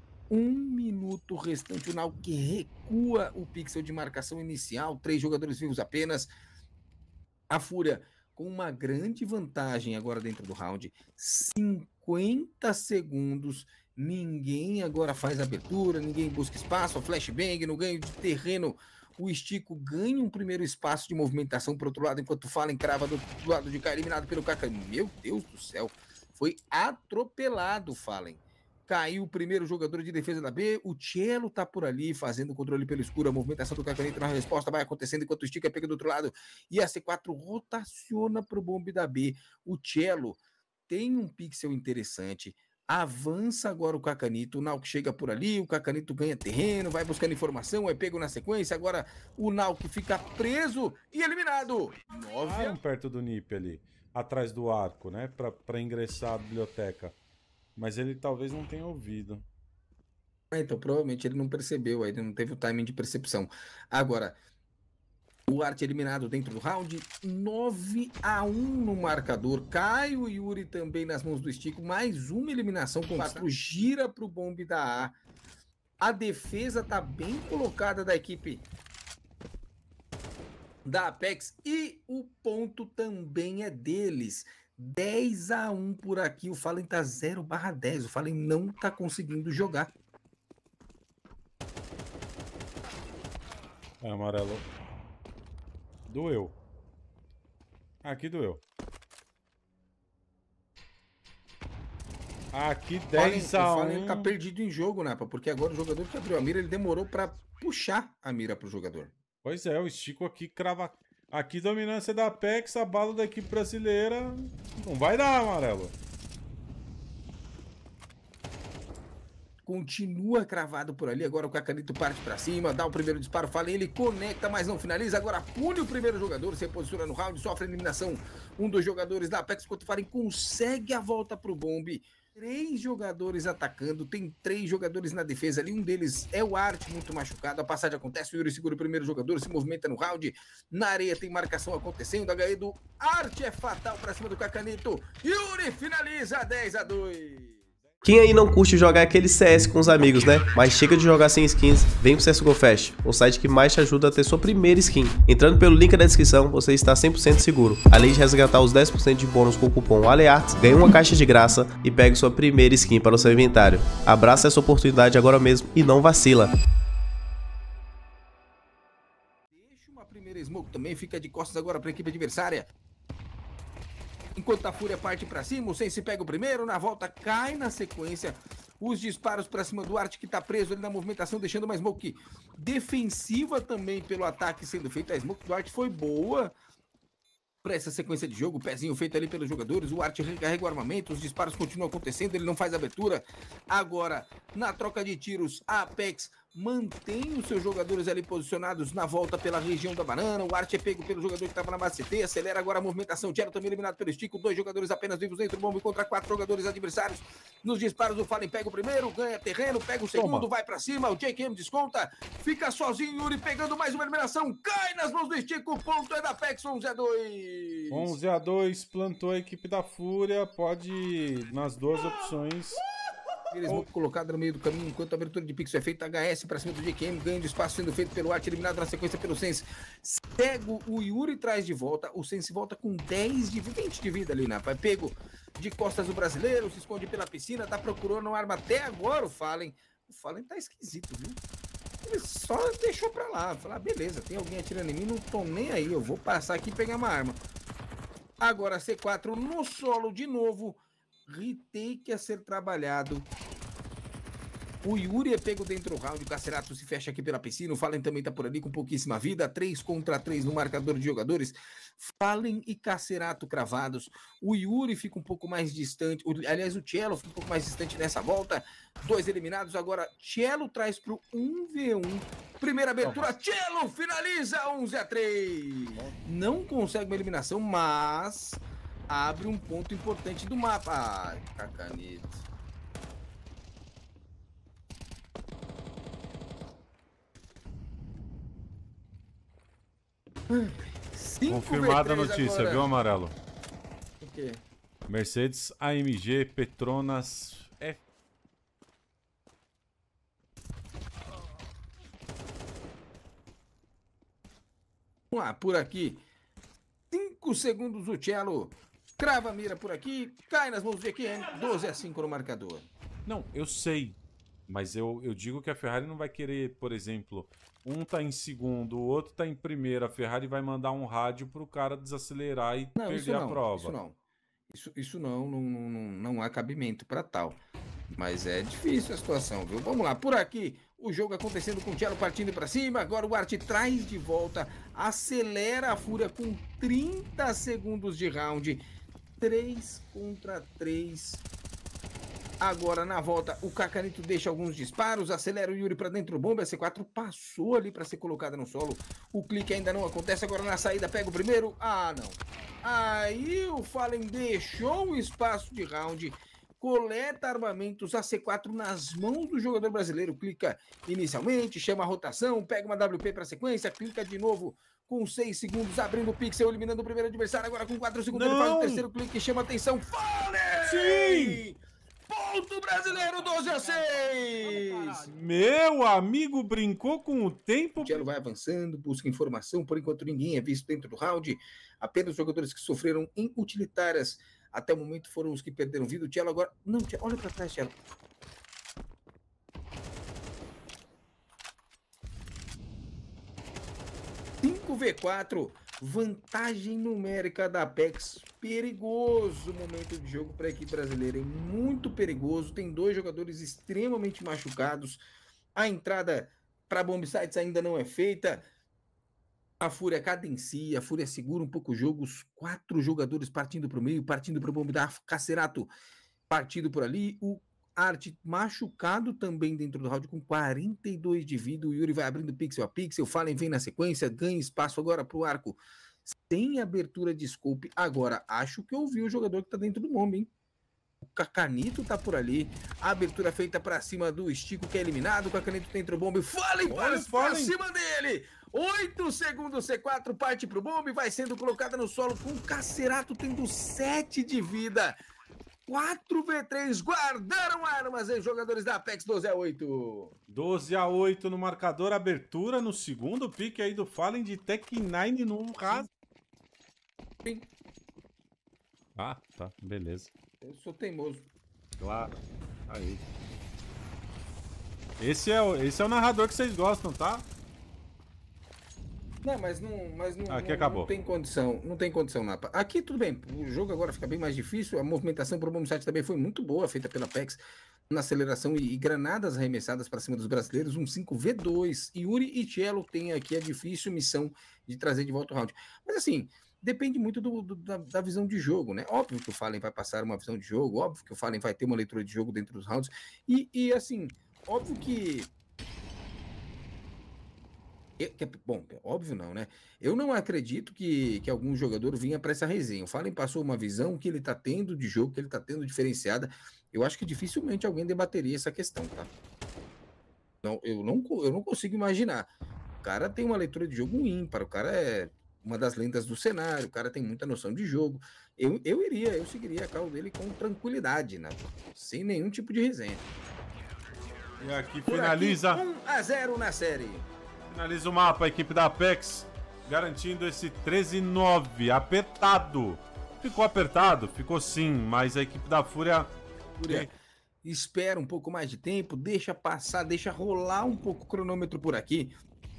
um minuto restante. O Nauk recua o pixel de marcação inicial, três jogadores vivos apenas. A Fúria com uma grande vantagem agora dentro do round. 50 segundos. Ninguém agora faz abertura, ninguém busca espaço. Flashbang no ganho de terreno. O Estico ganha um primeiro espaço de movimentação para outro lado, enquanto fala crava do, do lado de cá, eliminado pelo Kaká. Meu Deus do céu, foi atropelado, Fallen. Caiu o primeiro jogador de defesa da B. O Cello tá por ali fazendo o controle pelo escuro. A movimentação do Cacanito na resposta vai acontecendo enquanto o Stick é pega do outro lado. E a C4 rotaciona pro bombe da B. O Cello tem um pixel interessante. Avança agora o Cacanito. O Nauk chega por ali. O Cacanito ganha terreno. Vai buscando informação. É pego na sequência. Agora o Nauk fica preso e eliminado. Nove. perto do Nip ali. Atrás do arco, né? Para ingressar a biblioteca. Mas ele talvez não tenha ouvido. É, então, provavelmente ele não percebeu, ele não teve o timing de percepção. Agora, O Arte eliminado dentro do round, 9 a 1 no marcador. Cai o Yuri também nas mãos do Estico. Mais uma eliminação. Com o gira para o bombe da A. A defesa tá bem colocada da equipe da Apex e o ponto também é deles. 10 a 1 por aqui. O Fallen tá 0 barra 10. O Fallen não tá conseguindo jogar. É, amarelo. Doeu. Aqui doeu. Aqui 10 Fallen, a 1. O Fallen tá perdido em jogo, Napa, porque agora o jogador que abriu a mira, ele demorou para puxar a mira pro jogador. Pois é, o Estico aqui crava Aqui dominância da Apex, a bala da equipe brasileira não vai dar, amarelo. Continua cravado por ali, agora o Cacanito parte para cima, dá o primeiro disparo, fala ele conecta, mas não finaliza, agora pune o primeiro jogador, se posiciona no round, sofre eliminação, um dos jogadores da Apex, Fallen consegue a volta pro bombe, três jogadores atacando, tem três jogadores na defesa ali, um deles é o Art, muito machucado, a passagem acontece, o Yuri segura o primeiro jogador, se movimenta no round, na areia tem marcação acontecendo, HE do Art é fatal pra cima do Cacanito, Yuri finaliza 10 a 2 quem aí não curte jogar aquele CS com os amigos, né? Mas chega de jogar sem skins, vem pro CSGO Fest, o site que mais te ajuda a ter sua primeira skin. Entrando pelo link da descrição, você está 100% seguro. Além de resgatar os 10% de bônus com o cupom ALEARTS, ganhe uma caixa de graça e pegue sua primeira skin para o seu inventário. Abraça essa oportunidade agora mesmo e não vacila. Deixa uma primeira smoke também, fica de costas agora para a equipe adversária. Enquanto a Fúria parte para cima, o Sense pega o primeiro, na volta cai na sequência. Os disparos para cima do Arte que tá preso ali na movimentação, deixando uma smoke defensiva também pelo ataque sendo feito. A smoke do Arte foi boa, para essa sequência de jogo, pezinho feito ali pelos jogadores, o Arte recarrega o armamento, os disparos continuam acontecendo, ele não faz abertura. Agora, na troca de tiros, a Apex mantém os seus jogadores ali posicionados na volta pela região da banana. O Arte é pego pelo jogador que estava na base CT, acelera agora a movimentação. Tchelo também eliminado pelo Estico, dois jogadores apenas vivos dentro do bombe contra quatro jogadores adversários. Nos disparos, o Fallen pega o primeiro, ganha terreno, pega o segundo, Toma. vai para cima. O JKM desconta, fica sozinho. Yuri pegando mais uma eliminação, cai nas mãos do Estico. O ponto é da Apex 11 a 2. 11 a 2, plantou a equipe da Fúria. Pode nas duas opções. Aquele colocado no meio do caminho enquanto a abertura de pixel é feita. HS para cima do GQM, ganho de espaço sendo feito pelo Arte, eliminado na sequência pelo Sense. Cego, o Yuri traz de volta. O Sense volta com 10 de 20 de vida ali, né? Pego de costas do brasileiro, se esconde pela piscina, tá procurando arma até agora o Fallen. O Fallen tá esquisito, viu? Ele só deixou pra lá. Falar, ah, beleza, tem alguém atirando em mim, não tô nem aí. Eu vou passar aqui e pegar uma arma. Agora C4 no solo de novo retake a ser trabalhado. O Yuri é pego dentro do round, o Cacerato se fecha aqui pela piscina, o Fallen também tá por ali com pouquíssima vida, 3 contra 3 no marcador de jogadores, Fallen e Cacerato cravados, o Yuri fica um pouco mais distante, o, aliás o Cello fica um pouco mais distante nessa volta, dois eliminados, agora Cello traz pro 1v1, primeira abertura, Cello finaliza 11 a 3 não consegue uma eliminação, mas abre um ponto importante do mapa. Ai, cacanito. Confirmada a notícia, agora. viu, Amarelo? O quê? Mercedes AMG Petronas F. Lá, por aqui. 5 segundos o Cello Crava a mira por aqui, cai nas mãos do EQM, 12 a 5 no marcador. Não, eu sei. Mas eu, eu digo que a Ferrari não vai querer, por exemplo, um tá em segundo, o outro tá em primeiro. A Ferrari vai mandar um rádio pro cara desacelerar e não, perder não, a prova. Isso não. Isso, isso não, não, não, não há cabimento para tal. Mas é difícil a situação, viu? Vamos lá, por aqui, o jogo acontecendo com o Thiago partindo para cima. Agora o Art traz de volta, acelera a fúria com 30 segundos de round 3 contra 3. Agora na volta, o Cacanito deixa alguns disparos, acelera o Yuri para dentro do bomba. A C4 passou ali para ser colocada no solo. O clique ainda não acontece. Agora na saída, pega o primeiro. Ah, não. Aí o Fallen deixou o espaço de round coleta armamentos AC4 nas mãos do jogador brasileiro. Clica inicialmente, chama a rotação, pega uma WP para sequência, clica de novo com 6 segundos, abrindo o pixel, eliminando o primeiro adversário. Agora com 4 segundos, Não. ele faz o terceiro clique, chama atenção. Fale! Sim! Ponto brasileiro 12 a 6! Meu amigo brincou com o tempo. O vai avançando, busca informação, por enquanto ninguém é visto dentro do round. Apenas jogadores que sofreram inutilitárias até o momento foram os que perderam vida. O Cello agora. Não, Cello, olha para trás, Cello. 5v4, vantagem numérica da Apex. Perigoso momento de jogo para a equipe brasileira, hein? muito perigoso. Tem dois jogadores extremamente machucados. A entrada para bomb sites ainda não é feita. A Fúria cadencia, a Fúria segura um pouco o jogo. Os quatro jogadores partindo para o meio, partindo para o bomb da Cacerato, partindo por ali. O Arte machucado também dentro do round com 42 de vida. O Yuri vai abrindo pixel a pixel. Fallen vem na sequência, ganha espaço agora para o arco. Sem abertura de scope. Agora, acho que eu vi o jogador que está dentro do bombe, hein? O Cacanito tá por ali. A abertura feita para cima do Estico, que é eliminado. O Cacanito dentro do bombe. Fallen para, para cima dele. 8 segundos, C4 parte pro bombe. Vai sendo colocada no solo com o Cacerato tendo 7 de vida. 4v3 guardaram armas em jogadores da Apex 12 a 8. 12 a 8 no marcador, abertura no segundo pique aí do Fallen de Tech 9 no caso. Ah, tá, beleza. Eu sou teimoso. Claro. Aí. Esse é, o, esse é o narrador que vocês gostam, tá? Não, mas não, mas não, Aqui não, acabou. não tem condição, não tem condição Napa. Aqui tudo bem, o jogo agora fica bem mais difícil, a movimentação para o bom site também foi muito boa, feita pela PEX na aceleração e, e granadas arremessadas para cima dos brasileiros, um 5v2. Yuri e Cello têm aqui a difícil missão de trazer de volta o round. Mas assim, depende muito do, do, da, da, visão de jogo, né? Óbvio que o Fallen vai passar uma visão de jogo, óbvio que o Fallen vai ter uma leitura de jogo dentro dos rounds, e, e assim, óbvio que que, bom, óbvio não, né? Eu não acredito que, que algum jogador vinha para essa resenha. O Fallen passou uma visão que ele está tendo de jogo, que ele está tendo diferenciada. Eu acho que dificilmente alguém debateria essa questão, tá? Não, eu, não, eu não consigo imaginar. O cara tem uma leitura de jogo ímpar, o cara é uma das lendas do cenário, o cara tem muita noção de jogo. Eu, eu iria, eu seguiria a causa dele com tranquilidade, né? sem nenhum tipo de resenha. E aqui Por finaliza. Aqui, 1 a 0 na série. Finaliza o mapa, a equipe da Apex garantindo esse 13-9. Apertado. Ficou apertado? Ficou sim, mas a equipe da Fúria. Fúria espera um pouco mais de tempo, deixa passar, deixa rolar um pouco o cronômetro por aqui.